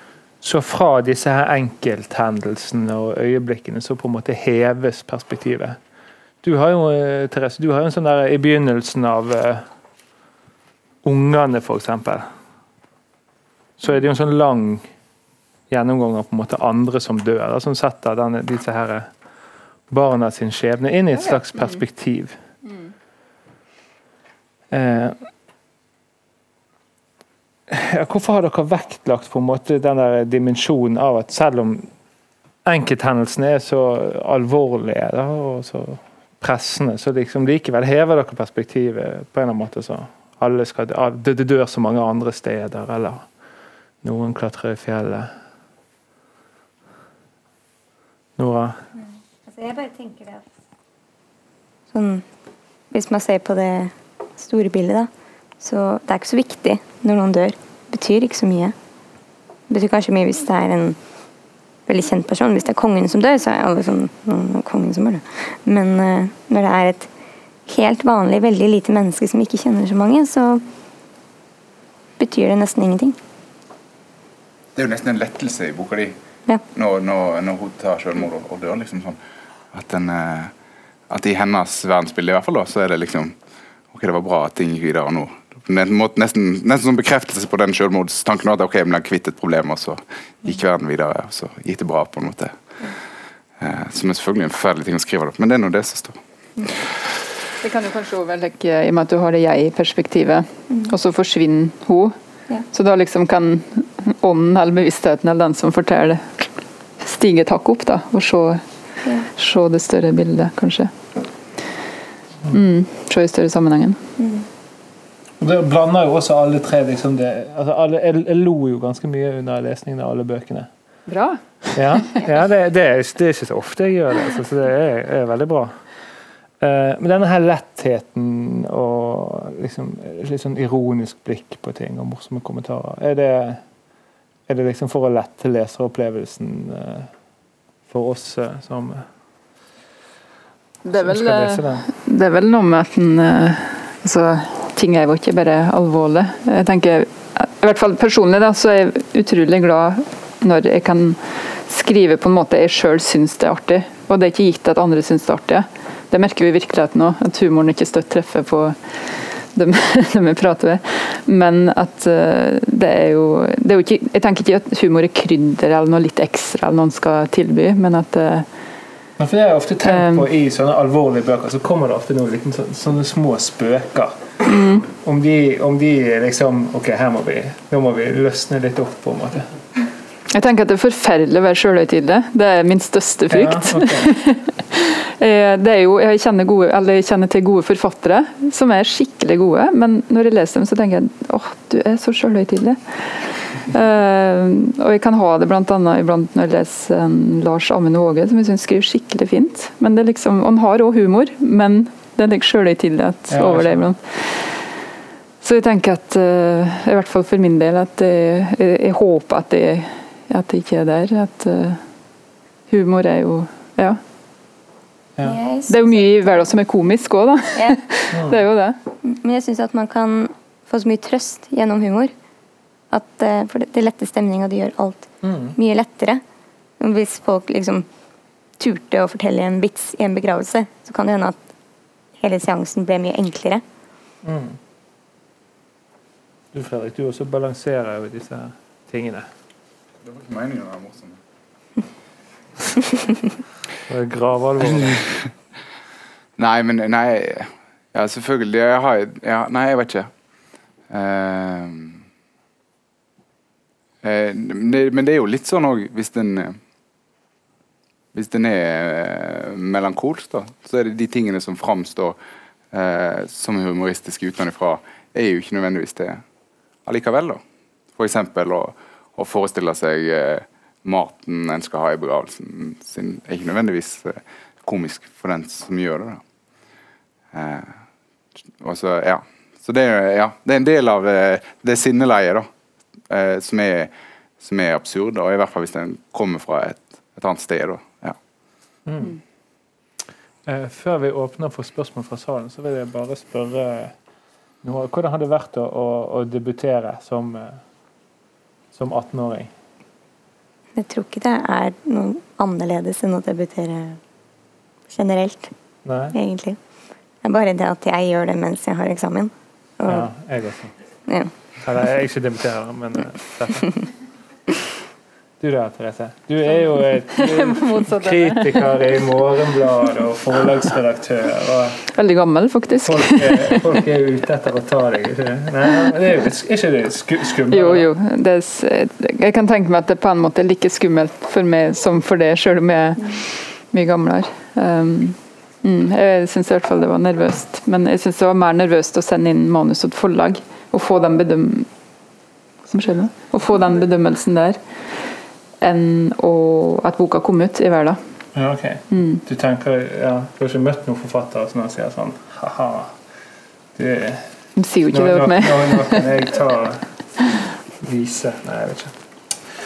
så fra disse her enkelthendelsene og øyeblikkene så på en måte heves perspektivet. Du har jo, eh, Therese, du har jo en sånn der i begynnelsen av uh, ungene, f.eks. Så er det jo en sånn lang gjennomgang av på en måte andre som dør, da, som setter denne, disse her barna sin skjebne inn i et slags perspektiv. Uh, hvorfor har dere vektlagt på en måte den der dimensjonen av at selv om enkelthendelsene er så alvorlige da, og så pressende, så liksom likevel hever dere perspektivet på en eller annen måte, så alle skal, det, dør så mange andre steder, eller noen klatrer i fjellet. Nora? Altså, jeg bare tenker det at sånn, Hvis man ser på det store bildet, da, så det er ikke så viktig når noen dør. Det betyr ikke så mye. Det betyr kanskje mye hvis det er en veldig kjent person. Hvis det er kongen som dør, så er alle sånn «Å, kongen som dør. Men uh, når det er et helt vanlig, veldig lite menneske som ikke kjenner så mange, så betyr det nesten ingenting. Det er jo nesten en lettelse i boka di Ja. når, når, når hun tar selvmord og, og dør. liksom sånn at, den, eh, at i hennes verdensbilde i hvert fall da, så er det liksom Ok, det var bra at ting gikk videre nå. Nesten, nesten som bekreftelse på den selvmordstanken. At ok, jeg ble kvitt et problem, og så gikk verden videre. Og så gikk det bra, på en måte. Eh, som er selvfølgelig en forferdelig ting å skrive, opp, men det er nå det som står. Det kan jo kanskje overlegge i og med at du har det jeg-perspektivet, og så forsvinner hun. Så da liksom kan ånden eller bevisstheten eller den som forteller, stige et hakk opp da, og se, se det større bildet, kanskje. Mm, se i større sammenhengen. Og Det blander jo også alle tre liksom det, altså alle, jeg, jeg lo jo ganske mye under lesningen av alle bøkene. Bra. Ja, ja det, det, er, det er ikke så ofte jeg gjør det, så, så det er, er veldig bra. Uh, men denne her lettheten og liksom, litt sånn ironisk blikk på ting og morsomme kommentarer, er det, er det liksom for å lette leseropplevelsen uh, for oss uh, som, Det er som skal lese den? det er vel noe med at den altså, Ting er jo ikke bare alvorlig. Jeg tenker, i hvert fall Personlig da, så er jeg utrolig glad når jeg kan skrive på en måte jeg sjøl syns det er artig. Og det er ikke gitt at andre syns det er artig. Det merker vi i virkeligheten òg, at humoren ikke støtt treffer på dem, dem vi prater med. Men at eh, det er jo, det er jo ikke, Jeg tenker ikke at humor er krydder eller noe litt ekstra eller noen skal tilby, men at eh, Men for det har jeg ofte tenkt på I sånne alvorlige bøker så kommer det ofte noen liten, sånne, sånne små spøker. Om, de, om de liksom Ok, her må vi, nå må vi løsne litt opp, på en måte. Jeg tenker at det er forferdelig å være sjølhøytidelig. Det er min største frykt. Ja, ok. Eh, Det jo, jeg, kjenner gode, eller jeg kjenner til gode forfattere som er skikkelig gode, men når jeg leser dem, så tenker jeg åh, du er så sjølhøytidelig. Eh, og jeg kan ha det blant annet iblant når jeg leser en Lars Amund Våge, som jeg syns skriver skikkelig fint. Men det er liksom, Han har òg humor, men det er sjølhøytidelighet Ja, over det iblant. Så jeg tenker at, uh, i hvert fall for min del, at jeg, jeg, jeg håper at det, at det ikke er der. At uh, humor er jo Ja. Ja. Det er jo mye i verden som er komisk òg, da. Ja. Det er jo det. Men jeg syns at man kan få så mye trøst gjennom humor. At, eh, for det, det letter stemninga, det gjør alt Mm. mye lettere. Hvis folk liksom turte å fortelle en vits i en begravelse, så kan det hende at hele seansen ble mye enklere. Mm. Du Fredrik, du også balanserer jo disse tingene. Det var ikke meningen å være morsom. Det er gravalvorlig. Nei, men Nei, ja, selvfølgelig. Jeg har ja, Nei, jeg vet ikke. Ehm, eh, men det, er jo litt sånn òg, hvis den eh, Hvis den er eh, melankolsk, da, så er det de tingene som framstår eh, som humoristiske utenfra, er jo ikke nødvendigvis det allikevel. da. Eksempel å, å forestille seg eh, maten en skal ha i begravelsen sin, er ikke nødvendigvis eh, komisk for den som gjør det. da. Eh, og så, ja. så det, ja, det er en del av eh, det sinneleiet da, eh, som, er, som er absurd, og i hvert fall hvis den kommer fra et, et annet sted. Da. Ja. Mm. Eh, før vi åpner for spørsmål fra salen, så vil jeg bare spørre noe, hvordan har det vært å, å, å debutere som, eh, som 18-åring? Jeg tror ikke det er noe annerledes enn å debutere generelt, Nei? egentlig. Det er bare det at jeg gjør det mens jeg har eksamen. Og, Ja, jeg også. ja. Eller jeg er ikke debuterer, men uh. Du da, Therese. Du er jo et er kritiker i Morgenbladet og forlagsredaktør. og Veldig gammel, faktisk. Folk er, folk er ute etter å ta deg, ikke det? Nei, det er jo ikke det skummelt? Jo, jo. Det er, jeg kan tenke meg at det på en måte er like skummelt for meg som for det, selv om jeg er mye gamlere. Um, Mm, jeg syns i hvert fall det var nervøst. Men jeg syns det var mer nervøst å sende inn manus til et forlag og få den bedøm... Som skjedde? Å få den bedømmelsen der, enn å, at boka kom ut i verden. Ja, ok. Mm. Du tenker ja, Du har ikke møtt noen forfatter som sier sånn Ha-ha. Du De sier jo ikke det til meg. nå kan jeg ta Vise Nei, jeg vet ikke.